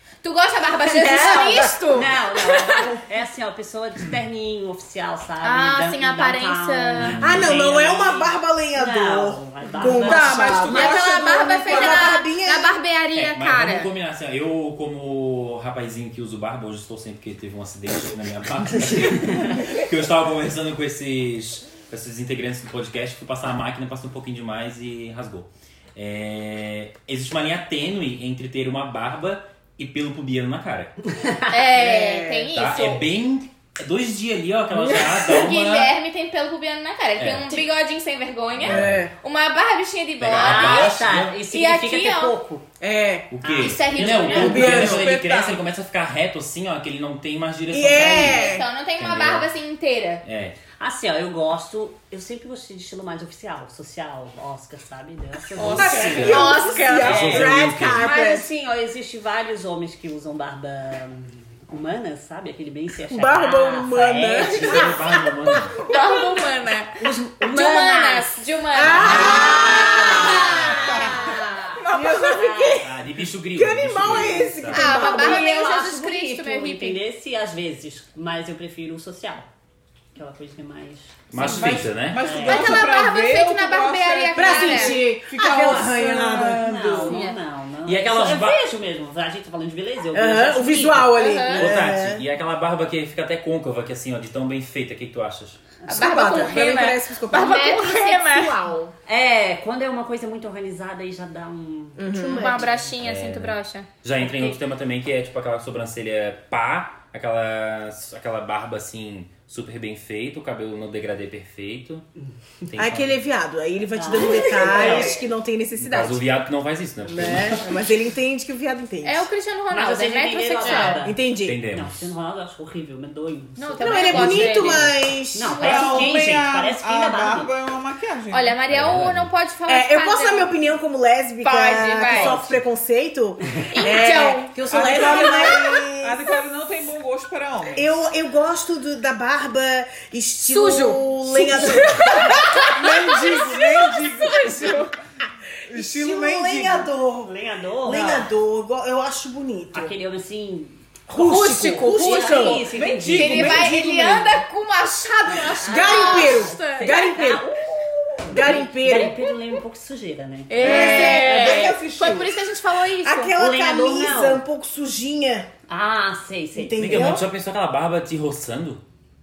Tu gosta da barba Jesus Não. Cristo? Não, não. É assim, ó, pessoa de terninho oficial, sabe? Então, um Ah, Da- sim, a da aparência. town. Ah, não, não é uma Bem, barba lenhador. Não, mas barba- Com Tá, mas machado. tu Mas gosta aquela do barba é homem feita com a na, barbinha? na barbearia, É, mas cara. vamos combinar assim, ó, eu como rapazinho que uso barba, hoje estou sempre que teve um acidente aqui na minha barba, que eu estava conversando com esses, com esses integrantes do podcast, fui passar a máquina, passou um pouquinho demais e rasgou. É, existe uma linha tênue entre ter uma barba e pelo pubiano na cara, É, tem tá? isso. É bem... é dois dias ali, ó, aquela já dá O uma... Guilherme tem pelo pubiano na cara. Ele É. tem um bigodinho sem vergonha, É. uma barbichinha de Pegar bola. a Ah, Gosto, tá. né? E significa aqui, ter ó. pouco. É. O quê? isso é ridículo, Não, né? o pubiano, quando ele Espetáculo. cresce, ele começa a ficar reto assim, ó, que ele não tem mais direção Yeah. Então não tem uma Entendeu? barba assim inteira. pra ele. É. Assim, ó, eu gosto. Eu sempre gostei de estilo mais oficial, social, Oscar, sabe? Então, Dessa- Oscar. Oscar. Oscar. Red Mas carpet. assim, ó, existe vários homens que usam barba humana, sabe? Aquele bem se achar Barba massa, humana. é. Isso é barba, mano. Barba humana. De Tá né? assim, humanas, de humanas. Ah! Ah, de bicho grilo. Que de bicho animal grilo, é esse que tá? tem Ah, uma barba? barba E eu meio Jesus Cristo, acho bonito, meu hippie. entendesse? às vezes, mas eu prefiro o social. Aquela coisa que é mais. Mas fita, né? Mas tu gosta Aquela pra barba ver feita ou tu na barbearia, gosta- Pra cara. sentir. Fica Aquela roçando. arranhada. Não, não, não, não. E aquelas Eu ba- vejo mesmo, a gente tá falando de beleza. Eu vejo É Aham, essa Uhum, o visual ali. Aham. Ô, Tati, e aquela barba que fica até côncava, que assim, ó, de tão bem feita, o que, que tu achas? A barba com Psicopata. Pra mim rena. parece psicopata. Barba com rena. Uau. É, quando é uma coisa muito organizada aí já dá um. Hum. Uma broxinha assim, É. tu brocha. Já entra em outro tema também, que é tipo aquela sobrancelha pá, aquela, aquela barba assim, super bem feita, o cabelo no degradê perfeito. Tem Aí que ele é viado, aí ele vai te Ah. dando detalhes que não tem necessidade. Mas o viado que não faz isso, né? um Porque Né? Mas ele entende que o viado entende. É o Cristiano Mas Ronaldo, é vocês entenderam a metrosexual. barba. Entendi. Não, Entendemos. Cristiano Ronaldo eu acho horrível, medonho. Não, Não, também ele é gosto bonito, dele. mas. tá Não, Pra parece quem, homem, gente? a- Parece quem a da barba. barba é uma maquiagem. Olha, a Mariel não pode falar de É, eu posso padrão. dar minha opinião como lésbica Pode, vai. que sofre preconceito? Então. né? é, que eu sou a lésbica, Nicole, não, a mas Nicole né? não tem bom gosto para homem. eu, eu gosto do- da barba estilo Sujo. lenhador. Mendigo, mendigo. Estilo estilo mendigo. lenhador. Lenhador? Lenhador, eu go- eu acho bonito. Aquele homem assim. Rústico, É rústico. isso, Mendigo. entendi. Ele vai, mendigo ele mesmo. anda com machado nas Garimpeiro, costas. garimpeiro, garimpeiro. Garimpeiro lembra um pouco de sujeira, né? Uh. É, É, bem assistido. Foi por isso que a gente falou isso. Aquela O lenhador, camisa não. um pouco sujinha, Ah, sei, sei. entendeu? Nigga, mas tu já pensou aquela barba te roçando?